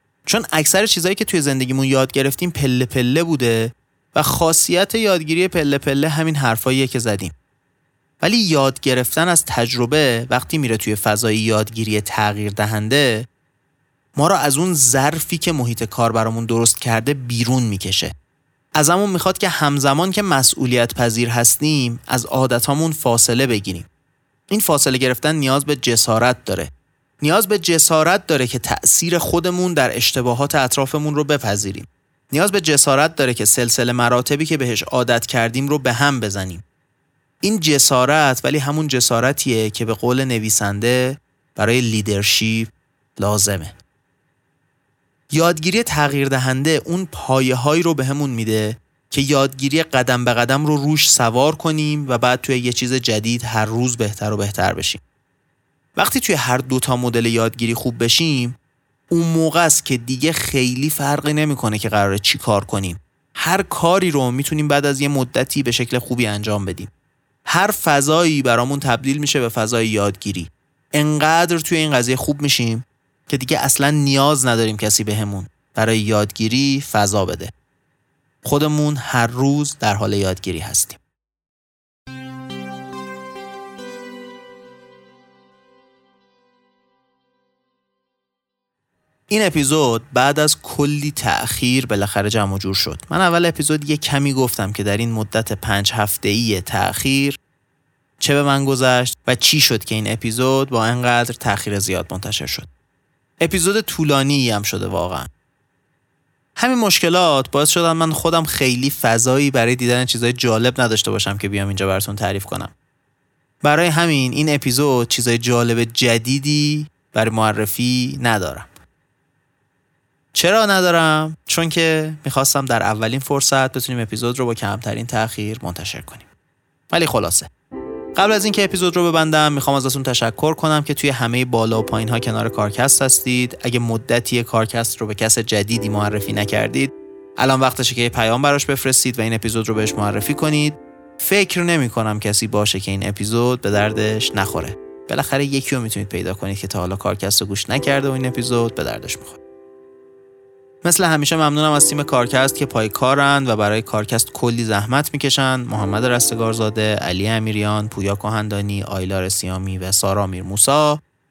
چون اکثر چیزهایی که توی زندگیمون یاد گرفتیم پله پله بوده و خاصیت یادگیری پله پله همین حرفاییه که زدیم. ولی یاد گرفتن از تجربه وقتی میره توی فضای یادگیری تغییر دهنده ما را از اون ظرفی که محیط کار برامون درست کرده بیرون می‌کشه. ازمون می‌خواد که همزمان که مسئولیت پذیر هستیم از عادتامون فاصله بگیریم. این فاصله گرفتن نیاز به جسارت داره. نیاز به جسارت داره که تأثیر خودمون در اشتباهات اطرافمون رو بپذیریم. نیاز به جسارت داره که سلسله مراتبی که بهش عادت کردیم رو به هم بزنیم. این جسارت ولی همون جسارتیه که به قول نویسنده برای لیدرشیپ لازمه. یادگیری تغییر دهنده اون پایه هایی رو به میده که یادگیری قدم به قدم رو روش سوار کنیم و بعد توی یه چیز جدید هر روز بهتر و بهتر بشیم. وقتی توی هر دوتا مدل یادگیری خوب بشیم اون موقع است که دیگه خیلی فرقی نمی‌کنه که قراره چی کار کنیم. هر کاری رو می‌تونیم بعد از یه مدتی به شکل خوبی انجام بدیم. هر فضایی برامون تبدیل میشه به فضای یادگیری. انقدر توی این قضیه خوب میشیم که دیگه اصلا نیاز نداریم کسی بهمون برای یادگیری فضا بده. خودمون هر روز در حال یادگیری هستیم. این اپیزود بعد از کلی تأخیر بالاخره جمع جور شد. من اول اپیزود یه کمی گفتم که در این مدت پنج هفته ای تأخیر چه به من گذشت و چی شد که این اپیزود با انقدر تأخیر زیاد منتشر شد. اپیزود طولانی هم شده واقعا. همین مشکلات باعث شدن من خودم خیلی فضایی برای دیدن چیزای جالب نداشته باشم که بیام اینجا براتون تعریف کنم. برای همین این اپیزود چیزای جالب جدیدی برای معرفی ندارم. چرا ندارم؟ چون که می‌خواستم در اولین فرصت بتونیم اپیزود رو با کمترین تاخیر منتشر کنیم. ولی خلاصه. قبل از اینکه اپیزود رو ببندم می‌خوام ازتون تشکر کنم که توی همه بالا و پایین ها کنار کارکست هستید. اگه مدتی کارکست رو به کس جدیدی معرفی نکردید الان وقتشه که یه پیام براش بفرستید و این اپیزود رو بهش معرفی کنید. فکر نمی کنم کسی باشه که این اپیزود به دردش نخوره. بالاخره یکی رو می‌تونید پیدا کنید که تا حالا کارکست رو گوش نکرده و این اپیزود به دردش می‌خوره. مثل همیشه ممنونم از تیم کارکست که پای کارن و برای کارکست کلی زحمت می‌کشن محمد رستگارزاده، علی امیریان، پویا کهندانی، آیلار سیامی و سارا میر موسا